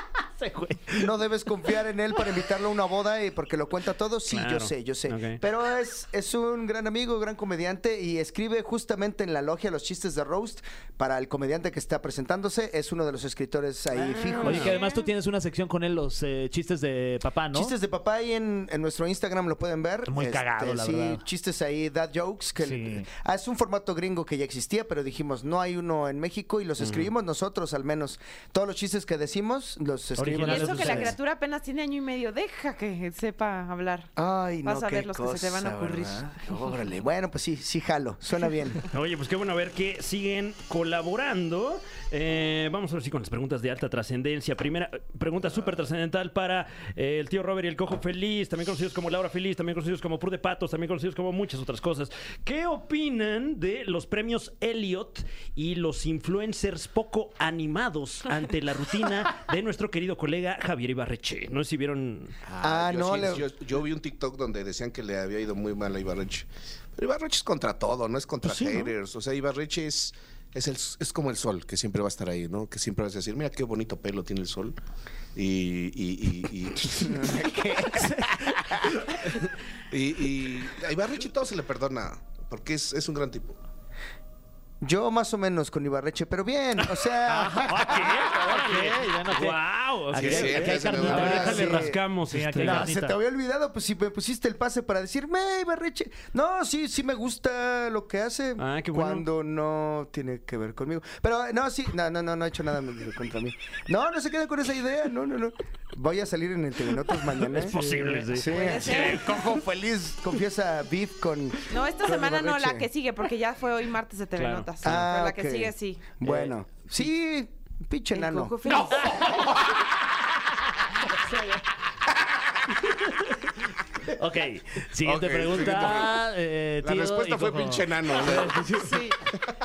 no debes confiar en él para invitarlo a una boda y porque lo cuenta todo. Sí, Claro. yo sé, yo sé. Ok. Pero es, es un gran amigo, gran comediante y escribe justamente en la logia los chistes de roast para el comediante que está presentándose. Es uno de los escritores ahí fijos. Oye, que además tú tienes una sección con él, los eh, chistes de papá, ¿no? Chistes de papá ahí en, en nuestro Instagram lo pueden ver. Este, Muy cagado, la sí, verdad. chistes ahí, dad jokes. Que Sí. Ah, es un formato gringo que ya existía, pero dijimos, no hay uno en México y Mm. los escribimos nosotros al menos. Todos los chistes que decimos los escribimos Y Originales eso que Gracias a la ustedes. criatura apenas tiene año y medio. Deja que sepa hablar. Ay, no, Vas a qué ver los que se te van a cosa, ocurrir. ¿verdad? Órale, bueno, pues sí, sí jalo, suena bien. Oye, pues qué bueno ver que siguen colaborando. Eh, vamos a ver si con las preguntas de alta trascendencia. Primera eh, pregunta súper trascendental para eh, el tío Robert y el Cojo Feliz, también conocidos como Laura Feliz, también conocidos como Pur de Patos, también conocidos como muchas otras cosas. ¿Qué opinan de los premios Elliot y los influencers poco animados ante la rutina de nuestro querido colega Javier Ibarreche? No sé si vieron... Ah, yo no, sí, le- yo, yo vi un TikTok donde decían que le había ido muy mal a Ibarreche. Pero Ibarreche es contra todo, no es Pues contra sí, ¿no? haters. O sea, Ibarreche es, es, el, es como el sol, que siempre va a estar ahí, ¿no? Que siempre vas a decir, mira qué bonito pelo tiene el sol. Y. y, y, y y- y a Ibarreche todo se le perdona, porque es, es un gran tipo. Yo más o menos con Ibarreche, pero bien, o Ah, sea... Ah, ¡Wow! Aquí, Sí, sí, hay- aquí hay sí, carnita. sí. A ver, déjale sí. rascamos. Sí, aquí este. hay no, carnita. se te había olvidado, pues si me pusiste el pase para decirme, Ibarreche. No, sí, sí me gusta lo que hace. Ah, qué bueno. Cuando no tiene que ver conmigo. Pero eh, no, sí, no, no, no, no ha hecho nada contra mí. No, no se queden con esa idea, no, no, no. Voy a salir en el Telenotas mañana. ¿eh? Es posible, sí. Sí, Puede así ser. de cojo feliz. Confiesa Beef con. ¿eh? No, esta con semana no, la Ibarreche. que sigue, porque ya fue hoy martes de TV Claro. Notas. Ah, Pero la ok. que sigue, sí. Bueno, sí, pinche El nano. Coco Feliz. Ok, siguiente Ok, pregunta. eh, La tío respuesta y fue Coco. pinche nano. o sea, Sí.